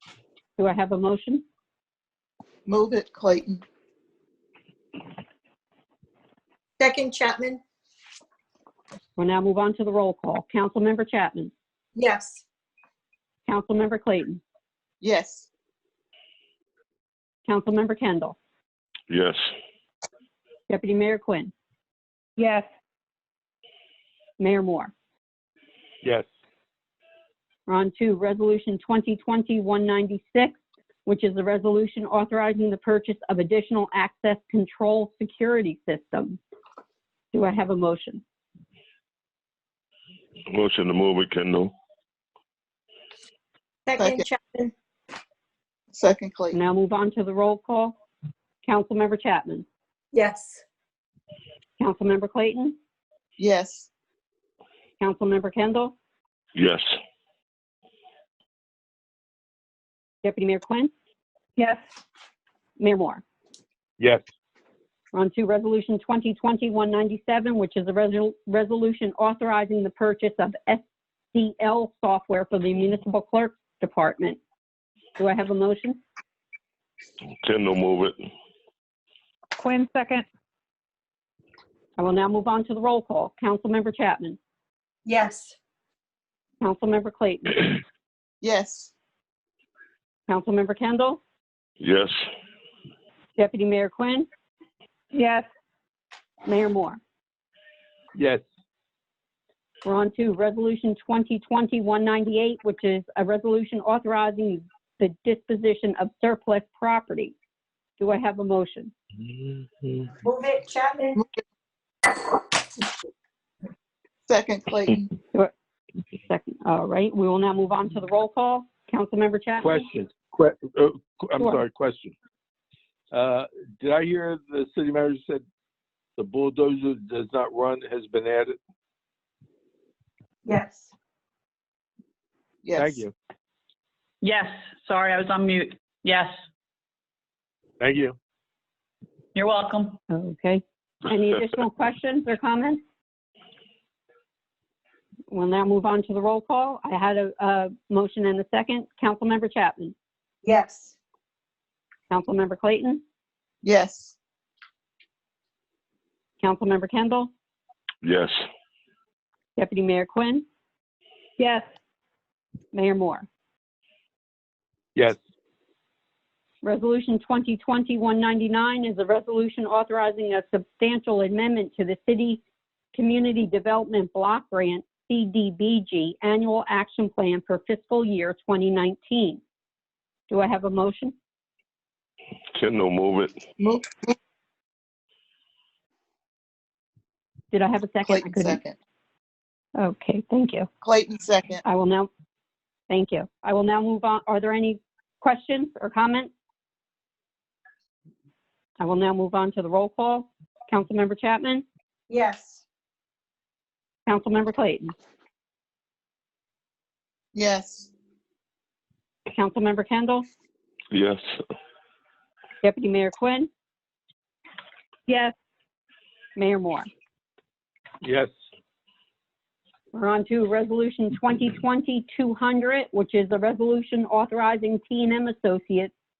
Do I have a motion? Move it, Clayton. Second Chapman? We'll now move on to the roll call. Councilmember Chapman. Yes. Councilmember Clayton. Yes. Councilmember Kendall. yes, Deputy Mayor Quinn. yes, Mayor Moore. yes, We're on to Resolution 2020-196, which is the resolution authorizing the purchase of additional access control security system. Do I have a motion? motion to move it, Kendall, Second Second. Chapman? Second, Clayton. Now move on to the roll call. Councilmember Chapman. Yes. Councilmember Clayton. Yes. Councilmember Kendall. yes, Deputy Mayor Quinn. yes, Mayor Moore. yes, On to Resolution 2020-197, which is a resol- resolution authorizing the purchase of SDL software for the municipal clerk's department. Do I have a motion? Kendall move it, Quinn second, I will now move on to the roll call. Councilmember Chapman. Yes. Councilmember Clayton. Yes. Councilmember Kendall. yes, Deputy Mayor Quinn. yes, Mayor Moore. yes, We're on to Resolution 2020-198, which is a resolution authorizing the disposition of surplus property. Do I have a motion? Move it Chapman? Second, Clayton. Second, all right, we will now move on to the roll call. Councilmember Chapman? question, que- uh, qu- I'm Sure. sorry, question. Uh, did I hear the city manager said the bulldozer does not run, has been added? Yes. Yes. Thank you, Yes, sorry, I was on mute. Yes, thank you. you're welcome. Okay. Any additional questions or comments? We'll now move on to the roll call. I had a, a motion and a second. Councilmember Chapman? Yes. Councilmember Clayton? Yes. Councilmember Kendall? yes, Deputy Mayor Quinn? yes, Mayor Moore? Yes, Resolution 2020-199 is a resolution authorizing a substantial amendment to the City Community Development Block Grant, CDBG, Annual Action Plan for fiscal year 2019. Do I have a motion? Kendall move it, Move, Did I have a second? I Clayton, couldn't- second. Okay, thank you. Clayton, second. I will now, thank you. I will now move on. Are there any questions or comments? I will now move on to the roll call. Councilmember Chapman? Yes. Councilmember Clayton? Yes. Councilmember Kendall? yes, Deputy Mayor Quinn, yes, Mayor Moore. yes, We're on to Resolution 2020-200, which is a resolution authorizing t and m Associates